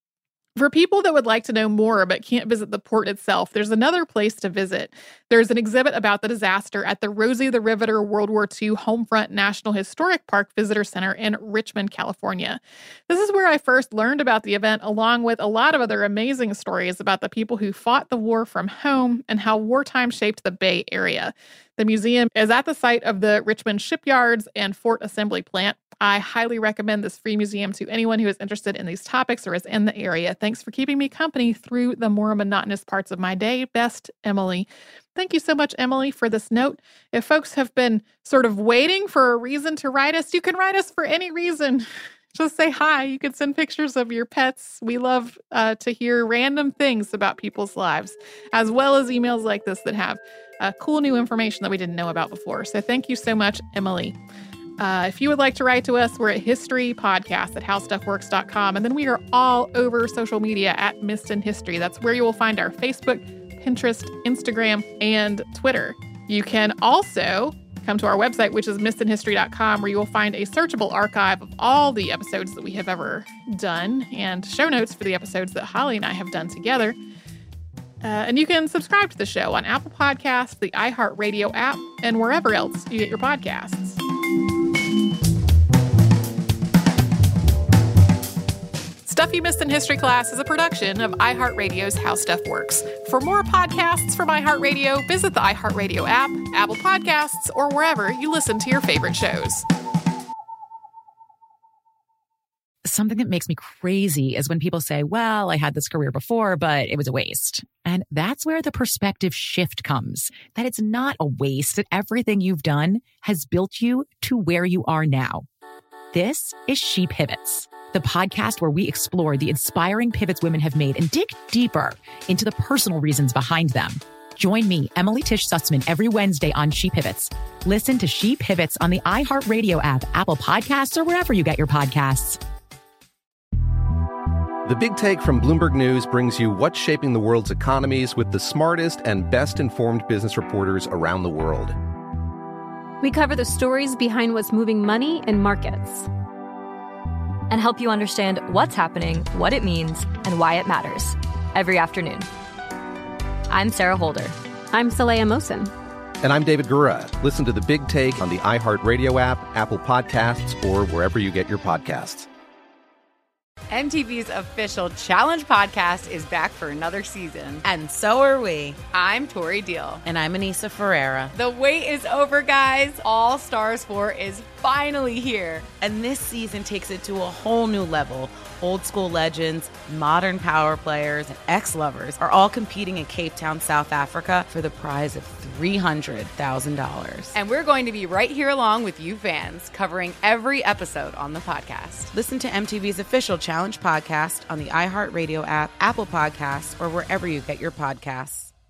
For people that would like to know more but can't visit the port itself, there's another place to visit. There's an exhibit about the disaster at the Rosie the Riveter World War II Homefront National Historic Park Visitor Center in Richmond, California. This is where I first learned about the event, along with a lot of other amazing stories about the people who fought the war from home and how wartime shaped the Bay Area. The museum is at the site of the Richmond Shipyards and Ford Assembly Plant. I highly recommend this free museum to anyone who is interested in these topics or is in the area. Thanks for keeping me company through the more monotonous parts of my day. Best, Emily. Thank you so much, Emily, for this note. If folks have been sort of waiting for a reason to write us, you can write us for any reason. Just say hi. You can send pictures of your pets. We love uh, to hear random things about people's lives, as well as emails like this that have uh, cool new information that we didn't know about before. So thank you so much, Emily. Uh, if you would like to write to us, we're at historypodcast at howstuffworks.com. And then we are all over social media at Missed in History. That's where you will find our Facebook, Pinterest, Instagram, and Twitter. You can also come to our website, which is missedinhistory.com, where you will find a searchable archive of all the episodes that we have ever done and show notes for the episodes that Holly and I have done together. Uh, and you can subscribe to the show on Apple Podcasts, the iHeartRadio app, and wherever else you get your podcasts. Stuff You Missed in History Class is a production of iHeartRadio's How Stuff Works. For more podcasts from iHeartRadio, visit the iHeartRadio app, Apple Podcasts, or wherever you listen to your favorite shows. Something that makes me crazy is when people say, Well, I had this career before, but it was a waste. And that's where the perspective shift comes that it's not a waste, that everything you've done has built you to where you are now. This is She Pivots the podcast where we explore the inspiring pivots women have made and dig deeper into the personal reasons behind them. Join me, Emily Tish Sussman, every Wednesday on She Pivots. Listen to She Pivots on the iHeartRadio app, Apple Podcasts, or wherever you get your podcasts. The Big Take from Bloomberg News brings you what's shaping the world's economies with the smartest and best informed business reporters around the world. We cover the stories behind what's moving money and markets and help you understand what's happening, what it means, and why it matters every afternoon. I'm Sarah Holder. I'm Saleha Mohsin. And I'm David Gura. Listen to the big take on the iHeartRadio app, Apple Podcasts, or wherever you get your podcasts. MTV's official Challenge podcast is back for another season. And so are we. I'm Tori Deal. And I'm Aneesa Ferreira. The wait is over, guys. All Stars 4 is finally here. And this season takes it to a whole new level. Old school legends, modern power players, and ex lovers are all competing in Cape Town, South Africa for the prize of $300,000. And we're going to be right here along with you fans, covering every episode on the podcast. Listen to MTV's official Challenge podcast on the iHeartRadio app, Apple Podcasts, or wherever you get your podcasts.